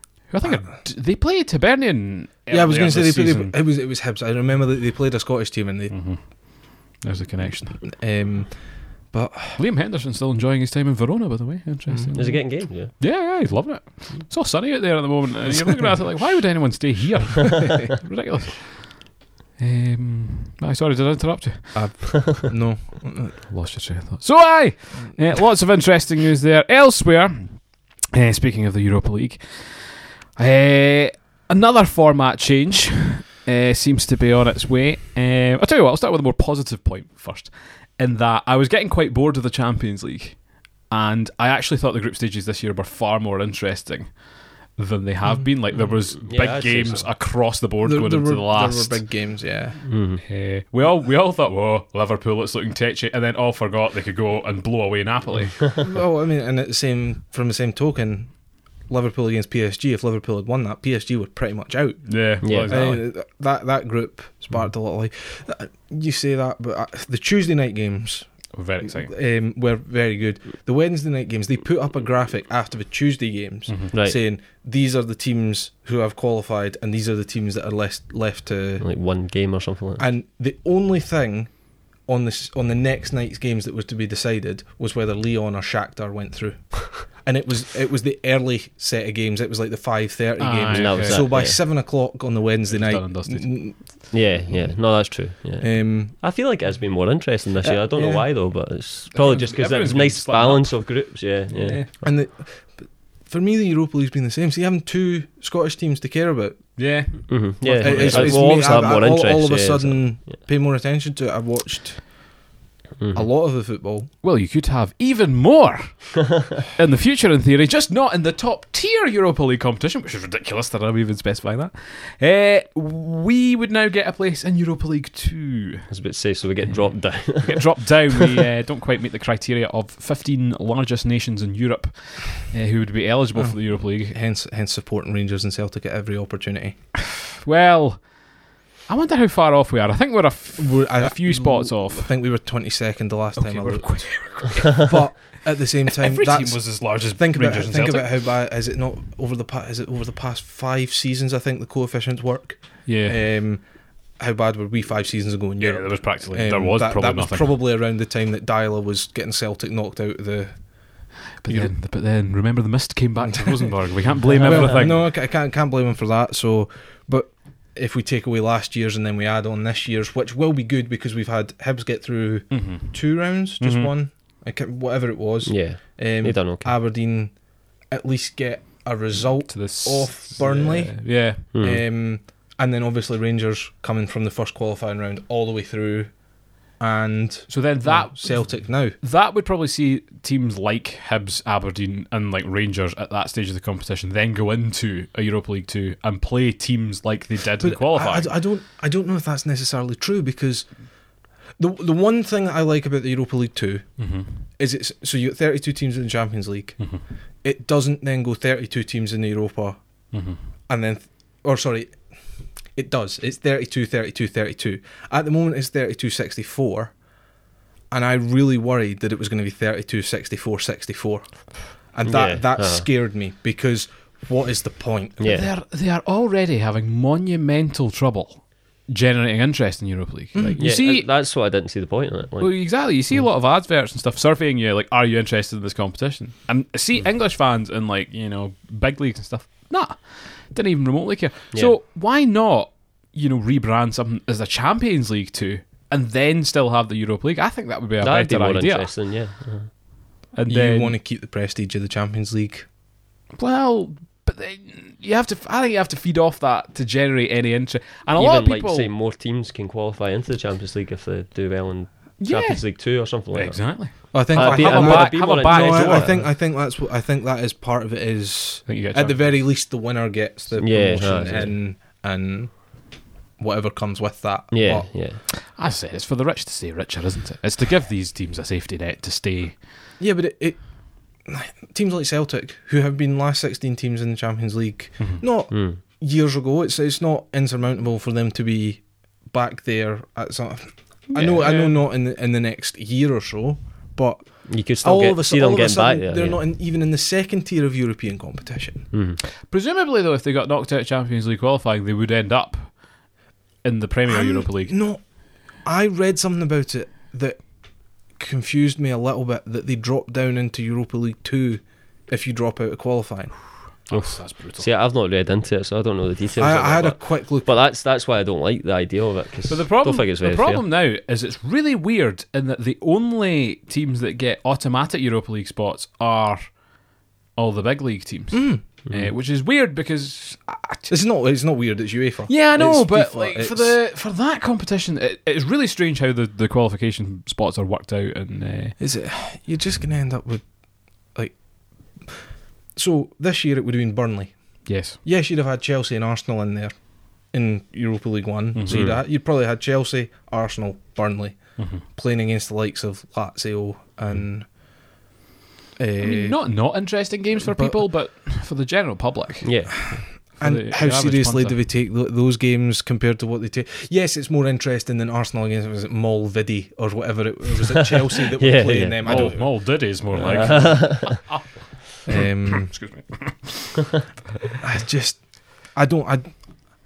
I think are- d- they play Hibernian. yeah, I was going to say they played. played, it was it was Hibs. I remember that they played a Scottish team and they. There's a connection. Um, but Liam Henderson's still enjoying his time in Verona, by the way. Interesting. Mm. is he getting game? Yeah. Yeah, yeah, he's loving it. It's all sunny out there at the moment, and you're looking at it like, why would anyone stay here? Ridiculous. Um, aye, sorry, did I interrupt you? no, Lost your train of thought. So, aye, eh, lots of interesting news there. Elsewhere, eh, speaking of the Europa League, eh, another format change eh, seems to be on its way. Eh, I'll tell you what, I'll start with a more positive point first, in that I was getting quite bored of the Champions League, and I actually thought the group stages this year were far more interesting than they have Mm. been. Like, there was Yeah, big I'd say games so. across the board there, going there into were, the last. there were big games. Yeah, Mm. Uh, we all we all thought, whoa, Liverpool, it's looking tetchy, and then all forgot they could go and blow away Napoli. well, I mean, and at the same from the same token, Liverpool against PSG. If Liverpool had won that, PSG were pretty much out. yeah, well, Yeah. exactly. Uh, th- that that group sparked a lot of life. Uh, You say that, but uh, the Tuesday night games Very exciting. um, were very good. The Wednesday night games, they put up a graphic after the Tuesday games Mm-hmm. Right. saying these are the teams who have qualified and these are the teams that are left left to. Like one game or something like that. And the only thing on this on the next night's games that was to be decided was whether Leon or Shakhtar went through. And it was it was the early set of games. It was like the five thirty Aye, games. And that was okay. it, So by yeah. seven o'clock on the Wednesday Ah, It was night, done and dusted. n- yeah, yeah. No, that's true. Yeah. um, I feel like it has been more interesting this year. I don't Uh, Yeah. know why though, but it's probably just because it Everyone's was been nice slapping up. balance of groups. Yeah, yeah. and the, but for me, the Europa League's been the same. See, having two Scottish teams to care about, Yeah. hmm Yeah, it- it's, uh, it's we'll made- always have I've- more I've all, interest. all of a yeah, so- sudden, yeah. pay more attention to it. I've watched Mhm. a lot of the football. Well, you could have even more in the future, in theory, just not in the top tier Europa League competition, which is ridiculous that I'm even specifying that. Uh, we would now get a place in Europa League 2. I was about to say, so we get dropped down. We get dropped down, we uh, don't quite meet the criteria of 15 largest nations in Europe uh, who would be eligible Oh. for the Europa League. Hence, hence supporting Rangers and Celtic at every opportunity. Well, I wonder how far off we are. I think we're a, f- We're- I- a few spots I off. think we were 22nd the last time I we're looked. quite- but at the same time, Every that's, team was as large as think about Rangers it, and think Celtic. about how bad is it not over the past is it over the past five seasons? I think the coefficients work. yeah. Um, how bad were we five seasons ago in Yeah, Europe? there was practically there Um, was that, probably that was nothing. probably around the time that Diala was getting Celtic knocked out of the. But Yeah. then, but then, remember the mist came back to Rosenborg. We can't blame Well, everything. no, I ca- I can't can't blame him for that. So, but if we take away last year's and then we add on this year's, which will be good because we've had Hibs get through hmm two rounds, just Mhm. one, I can't, whatever it was. yeah, Um, they done okay. Aberdeen at least get a result To this Off Burnley. Yeah, Mhm. Um, and then obviously Rangers coming from the first qualifying round all the way through, and So then that that Celtic now. that would probably see teams like Hibs, Aberdeen, and like Rangers at that stage of the competition then go into a Europa League two and play teams like they did in I, qualifying. I- I don't, I don't know if that's necessarily true because the the one thing that I like about the Europa League two Mm-hmm. hmm is it's so you get thirty two teams in the Champions League. Mhm. It doesn't then go thirty two teams in the Europa hmm Mm-hmm. and then, th- or sorry, it does. It's 32, 32, 32. At the moment, it's 32, 64. And I really worried that it was going to be 32, 64, 64. And that, Yeah, that uh-huh. scared me because what is the point? yeah. They are they are already having monumental trouble generating interest in Europa League. Like, you Mm-hmm. yeah, see, and that's what I didn't see the point Mm. in it. Like, Well, exactly. You see a lot of adverts and stuff surveying you, like, "Are you interested in this competition?" And I Mm. see English fans in like you know big leagues and stuff. Nah, didn't even remotely care. Yeah. So why not you know rebrand something as a Champions League too, and then still have the Europa League? I think that would be a that'd be better more idea. interesting. Yeah, Uh-huh. And you then want to keep the prestige of the Champions League. well, but then you have to. I think you have to feed off that to generate any interest. And a even lot of like people say more teams can qualify into the Champions League if they do well in Yeah. Champions League two or something like exactly. I think Uh, I be- have Have a a uh, back. back. be Have more a back. No, into door. I, I it. think I think that's what I think that is part of it is I think you get a at the chance. very least the winner gets the Yeah, promotion uh, and and whatever comes with that. that. Yeah, But yeah. I say it's for the rich to stay richer, isn't it? It's to give these teams a safety net to stay. Yeah, but it, it teams like Celtic, who have been last sixteen teams in the Champions League, not Mm. years ago. It's it's not insurmountable for them to be back there at some. I know, I know, Yeah. not in the, in the next year or so, but You could still all get of a, see sudden, them all of a getting back sudden, there. they're yeah. not in, even in the second tier of European competition. Mhm. Presumably, though, if they got knocked out of Champions League qualifying, they would end up in the Premier I'm Europa League. No, I read something about it that confused me a little bit. That they drop down into Europa League two if you drop out of qualifying. Oof. that's brutal. See, I've not read into it, so I don't know the details. I, of it, I had a but, quick look. but that's that's why I don't like the idea of it. Cause but the problem, don't think it's very the problem now is it's really weird in that the only teams that get automatic Europa League spots are all the big league teams, Uh, which is weird because It's not. It's not weird. It's UEFA. Yeah, I know, It's but FIFA, like for it's- the for that competition, it, it's really strange how the, the qualification spots are worked out. And uh, is it? You're just gonna end up with like. So this year it would have been Burnley. yes, Yes, you'd have had Chelsea and Arsenal in there in Europa League One. So Mhm. you'd, have, you'd probably had Chelsea, Arsenal, Burnley Mhm. playing against the likes of Lazio and. Uh, I mean, not not interesting games for but- people, Eh, but for the general public, fair. Yeah, and for the- how the average seriously punter. do we take th- those games compared to what they take? Yes, it's more interesting than Arsenal against was it Malvidi or whatever it or was it Chelsea that were Yeah, playing yeah. them. I Mall, don't. mall diddies more like. Um, Excuse me. I just, I don't, I,